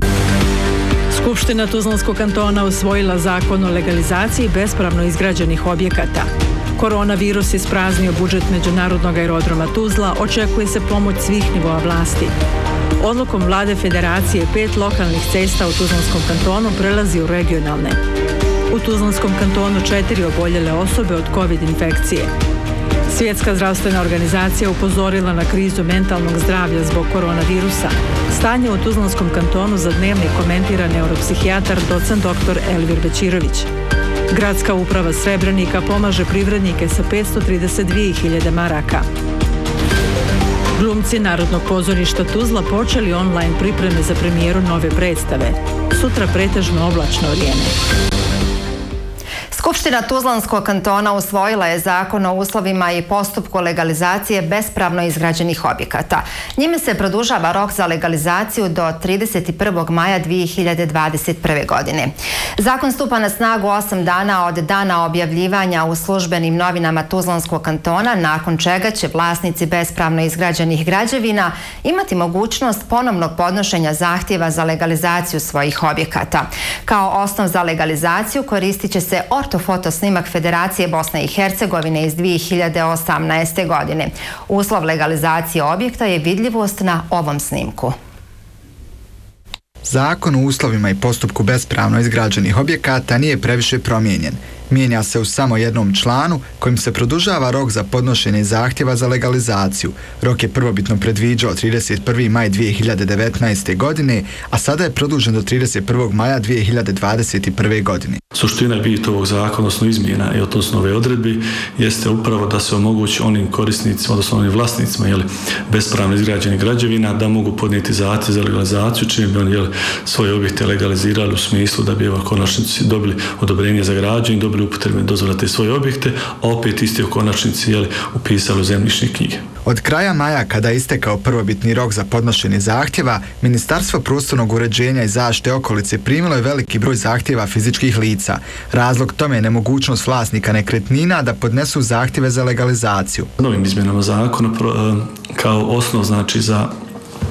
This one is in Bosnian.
Skupština Tuzlanskog kantona usvojila zakon o legalizaciji bespravno izgrađenih objekata. Koronavirus je spraznio budžet Međunarodnog aerodroma Tuzla, očekuje se pomoć svih nivoa vlasti. Odlukom vlade federacije pet lokalnih cesta u Tuzlanskom kantonu prelazi u regionalne. U Tuzlanskom kantonu četiri oboljele osobe od COVID infekcije. Svjetska zdravstvena organizacija upozorila na krizu mentalnog zdravlja zbog koronavirusa. Stanje u Tuzlanskom kantonu za dnevni komentira neuropsihijatar docent dr. Elvir Bećirović. Gradska uprava Srebrenika pomaže privrednike sa 532.000 maraka. Glumci Narodnog pozorišta Tuzla počeli online pripreme za premijeru nove predstave. Sutra pretežno oblačno vrijeme. Skupština Tuzlanskog kantona usvojila je zakon o uslovima i postupku legalizacije bespravno izgrađenih objekata. Njime se produžava rok za legalizaciju do 31. maja 2021. godine. Zakon stupa na snagu 8 dana od dana objavljivanja u službenim novinama Tuzlanskog kantona, nakon čega će vlasnici bespravno izgrađenih građevina imati mogućnost ponovnog podnošenja zahtjeva za legalizaciju svojih objekata. Kao osnov za legalizaciju koristit će se ortodoksija ortofoto snimak Federacije Bosne i Hercegovine iz 2018. godine. Uslov legalizacije objekta je vidljivost na ovom snimku. Zakon o uslovima i postupku bespravno izgrađenih objekata nije previše promijenjen mijenja se u samo jednom članu kojim se produžava rok za podnošenje zahtjeva za legalizaciju. Rok je prvobitno predviđao 31. maj 2019. godine, a sada je produžen do 31. maja 2021. godine. Suština bit ovog zakona, odnosno izmjena i odnosno ove odredbi, jeste upravo da se omogući onim korisnicima, odnosno onim vlasnicima jeli, bespravno izgrađenih građevina da mogu podnijeti zahtjev za legalizaciju, čim bi oni jeli, svoje objekte legalizirali u smislu da bi evo konačnici dobili odobrenje za građenje, dobili dobili upotrebne dozvole te svoje objekte, a opet isti u konačnici jeli, upisali u zemljišne knjige. Od kraja maja, kada je istekao prvobitni rok za podnošenje zahtjeva, Ministarstvo prostornog uređenja i zaštite okolice primilo je veliki broj zahtjeva fizičkih lica. Razlog tome je nemogućnost vlasnika nekretnina da podnesu zahtjeve za legalizaciju. Novim izmjenama zakona kao osnov znači za